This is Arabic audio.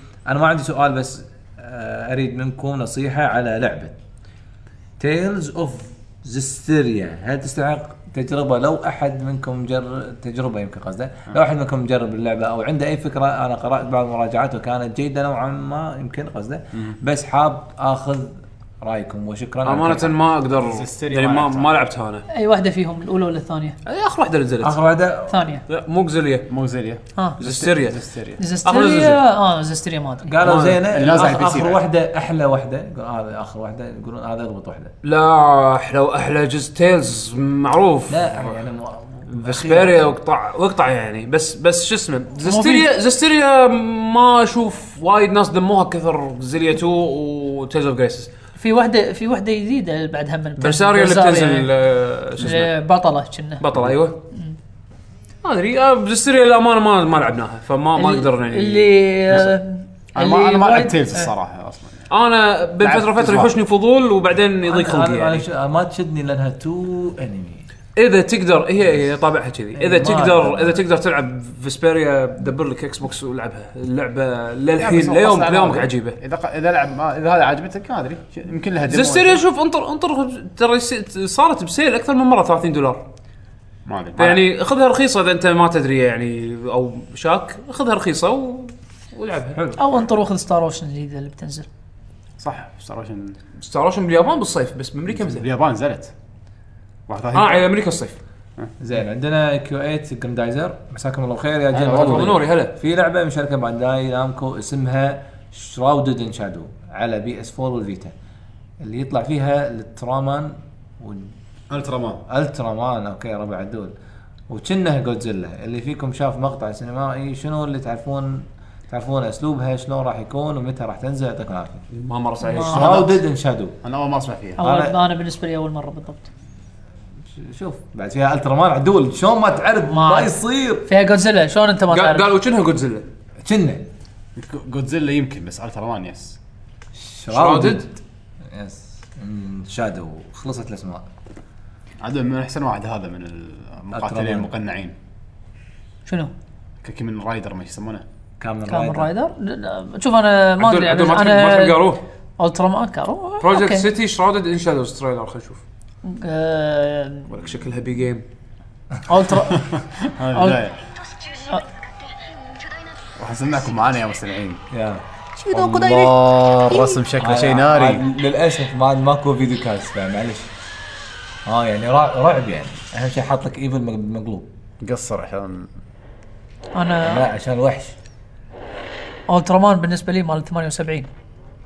انا ما عندي سؤال بس آه، اريد منكم نصيحه على لعبه تيلز اوف زستيريا هل تستحق تجربه لو احد منكم مجرب تجربه يمكن قصده لو احد منكم مجرب اللعبه او عنده اي فكره انا قرات بعض المراجعات وكانت جيده نوعا ما يمكن قصده بس حاب اخذ رايكم وشكرا على امانه الفرصة. ما اقدر السيريا يعني ما ما ما لعبتها انا اي واحده فيهم الاولى ولا الثانيه؟ أي اخر واحده نزلت اخر واحده الثانيه لا مو قزليه مو زيليا ها زستيريا زستيريا آخر زلزال. زستيريا اه زستيريا ما ادري قالوا ما- زينه اللي نازل على آخر- البي سي اخر بعد. واحده احلى واحده يقول هذا اخر واحده يقولون هذا اضبط واحده لا احلى واحلى جزء تيلز معروف لا يعني انا مو- فسبيريا واقطع واقطع يعني بس بس شو اسمه زستيريا زستيريا ما اشوف وايد ناس دموها كثر زيليا 2 وتيلز اوف جريسز في واحده في واحده جديده بعد هم برساريا اللي برساريا. بتنزل آه، شو اسمه بطله كنا بطل ايوه ما ادري آه، زستيريا للامانه ما ما لعبناها فما ما نقدر يعني اللي آه، انا ما انا ما اللي لعبت وايد- إيه. تيلز الصراحه اصلا انا بين لعبت فتره فتره جزء واحد. يحوشني فضول وبعدين يضيق أنا- خلقي أنا- أنا يعني ش- ما تشدني لانها تو انمي اذا تقدر هي هي طابعها كذي إيه، اذا ما تقدر أدري. اذا تقدر تلعب فيسبيريا دبر لك اكس بوكس والعبها اللعبه بس للحين هو ليوم قصة ليومك ألعاب. عجيبه اذا ق- اذا لعب ما اذا هذا عجبتك ما ادري ش- يمكن لها ديمو زستيريا شوف انطر انطر ترى يس- صارت بسيل اكثر من مره 30 دولار ما ادري ما- يعني خذها رخيصه اذا انت ما تدري يعني او شاك خذها رخيصه و... ولعبها حلو او انطر واخذ ستار اوشن الجديده اللي بتنزل صح ستار اوشن ستار اوشن باليابان بالصيف بس بامريكا متى؟ اليابان نزلت اه 31 على امريكا الصيف زين عندنا كيو 8 جراندايزر مساكم الله خير يا جيل والله نوري، هلا. في لعبه مشاركه بانداي نامكو اسمها شراودد ان شادو على بي اس 4 والفيتا اللي يطلع فيها الترامان الترا مان والترا مان اوكي ربع عدول وكنه جودزيلا اللي فيكم شاف مقطع سينمائي شنو اللي تعرفون تعرفون اسلوبها شلون راح يكون ومتى راح تنزل يعطيكم العافيه ما مرت علي ما- شراودد ان شادو انا اول ما اسمع فيها اول أنا- انا بالنسبه لي اول مره بالضبط شوف بعد فيها الترا مان عدول شلون ما تعرف ما ما أعرف. يصير فيها جودزيلا شلون انت ما قال- تعرف؟ قالوا كأنها جودزيلا كنه جودزيلا يمكن بس الترا مان يس شراودد يس إن شادو Mm، خلصت الاسماء عاد من احسن واحد هذا من ألترا المقاتلين مان. المقنعين شنو؟ كيكي من رايدر ما يسمونه كامل كامل رايدر رايدر؟ لا، لا، شوف انا ما عدول- ادري عدول يعني ما تحب- ما تحب انا قالوه الترا مان كارو بروجكت أوكي. سيتي شراودد ان شادوز تريلر خلينا نشوف آه، ولك شكلها بي جيم الترا هذا البدايه آه، راح اسمعكم معانا يا مستمعين يا الله الرسم شكله شيء عاد ناري للاسف آه، ما ماكو فيديو كاست بعد، معلش اه يعني رع- رعب يعني اهم شيء حاط لك ايفل مق- مقلوب قصر عشان انا لا عشان وحش الترا مان بالنسبه لي مال 78